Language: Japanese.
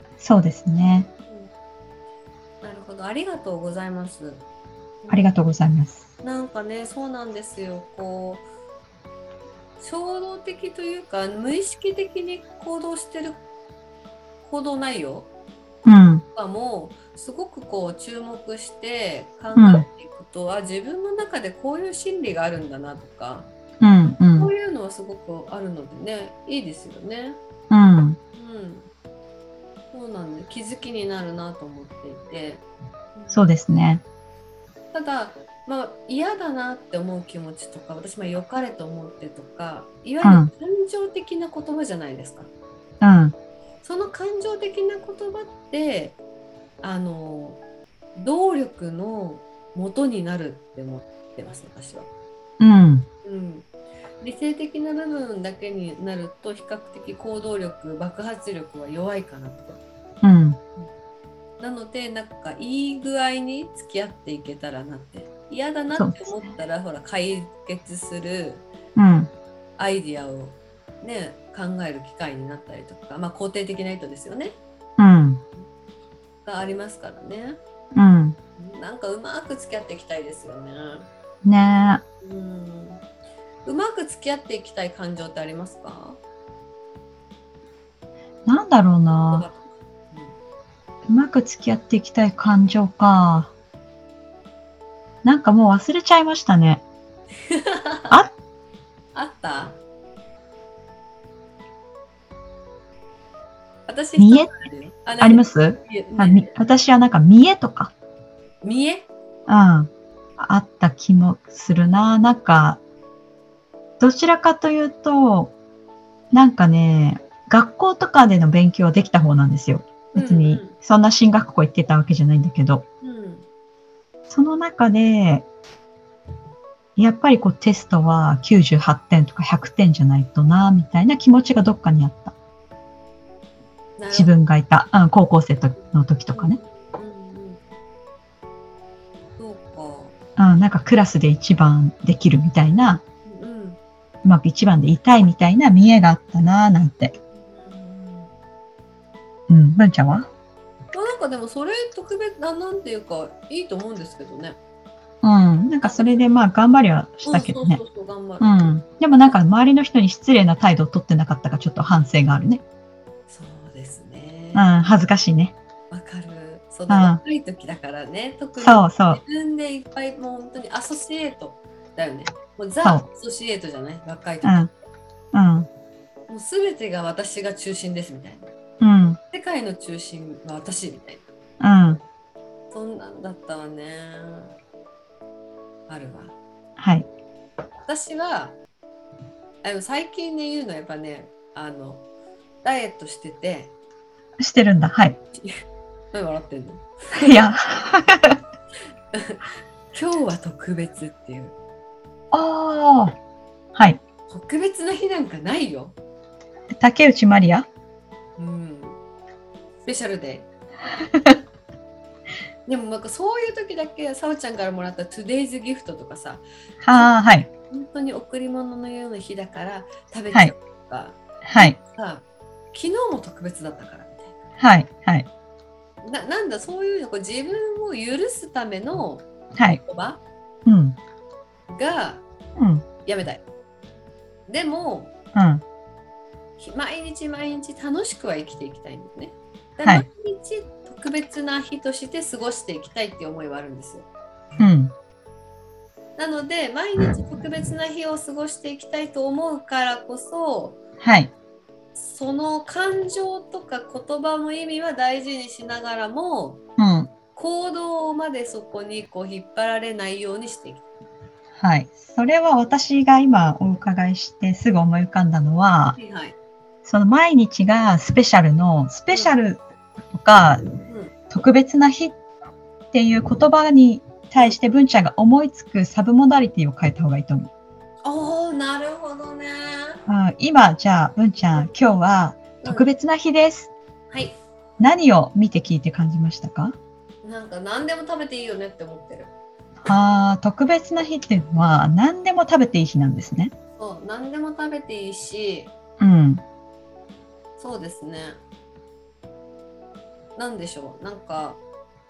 そうですね。なるほど。ありがとうございます。ありがとうございます。なんかね、そうなんですよ。こう、衝動的というか、無意識的に行動してる行動内容うん。とかも、すごくこう、注目して考うんえていくと、あ、自分の中でこういう心理があるんだなとか、うん、う。こうんいうのはすごくあるのでね、いいですよね。うん。うん。そうなんで、気づきになるなと思っていて。そうですね。ただ、まあ、嫌だなって思う気持ちとか私も良かれと思ってとかいわゆる感情的な言葉じゃないですか、うん。その感情的な言葉ってあの動力の元になるって思ってます私は、うん。うん、理性的な部分だけになると比較的行動力爆発力は弱いかなとうん。なのでなんかいい具合に付き合っていけたらなって嫌だなって思ったら、ほら解決するうん。アイディアをね考える機会になったりとか、まあ、肯定的な意図ですよねうん。がありますからねうん。なんかうまく付き合っていきたいですよねねえ。うんうまく付き合っていきたい感情ってありますかなんだろう言な。葉うまく付き合っていきたい感情か。なんかもう忘れちゃいましたね。とかうんああった私見え一つあるよああります見えあみ私はなんか見栄とか、見えうん、あった気もするな。なんか、どちらかというと、なんかね、学校とかでの勉強はできた方なんですよ。別に、そんな進学校行ってたわけじゃないんだけど。うんその中で、やっぱりこうテストは98点とか100点じゃないとな、みたいな気持ちがどっかにあった。自分がいた、うん、高校生との時とかね。。うんうんうんそうか。うん、なんかクラスで一番できるみたいな、うんうんうまく一番でいたいみたいな見栄があったな、なんて。うんうん、文ちゃんはまあなんかでもそれ特別ななんていうかいいと思うんですけどね。うん、なんかそれでまあ頑張りはしたけどねうん。そうそうそう頑張る。うん。でもなんか周りの人に失礼な態度を取ってなかったかちょっと反省があるね。そうですね。うん、恥ずかしいね。わかる。そんの若い時だからね、特にそうそう。自分でいっぱいもう本当にアソシエートだよね。もうそザ・うアソシエートじゃない若い時。うん。うん。もうすべてが私が中心ですみたいな。うん。世界の中心は私みたいな。うん。そんなんだったわね。あるわ。はい。私は、あの最近で言うのはやっぱね、あの、ダイエットしてて、してるんだ。はい。何笑ってんのいや。今日は特別っていう。ああ。はい。特別な日なんかないよ。竹内まりやうん。スペシャ ルデー。でもなんかそういう時だけ、さおちゃんからもらったトゥデイズギフトとかさ、ああ、はい。本当に贈り物のような日だから食べちゃうとか、はい。さ昨日も特別だったからみたいな。はい。はい。ななんだそういうのこう自分を許すためのはい。言葉うん。がうん。やめたいでもうん。ひ毎日毎日楽しくは生きていきたいんだよねではい毎日特別な日として過ごしていきたいっていう思いはあるんですようん。なので毎日特別な日を過ごしていきたいと思うからこそはい。その感情とか言葉の意味は大事にしながらもうん。行動までそこにこう引っ張られないようにしていきたい。はい。それは私が今お伺いしてすぐ思い浮かんだのは、はいはい。その毎日がスペシャルの、スペシャルとかうん。特別な日っていう言葉に対して文ちゃんが思いつくサブモダリティを変えた方がいいと思う。おお、なるほどね。あ今、じゃあ文ちゃん、今日は特別な日です。うんはい。何を見て聞いて感じましたかなんか何でも食べていいよねって思ってる。ああ、特別な日っていうのは何でも食べていい日なんですね。そう、何でも食べていいし、うん。そうですね。なんでしょう、なんか。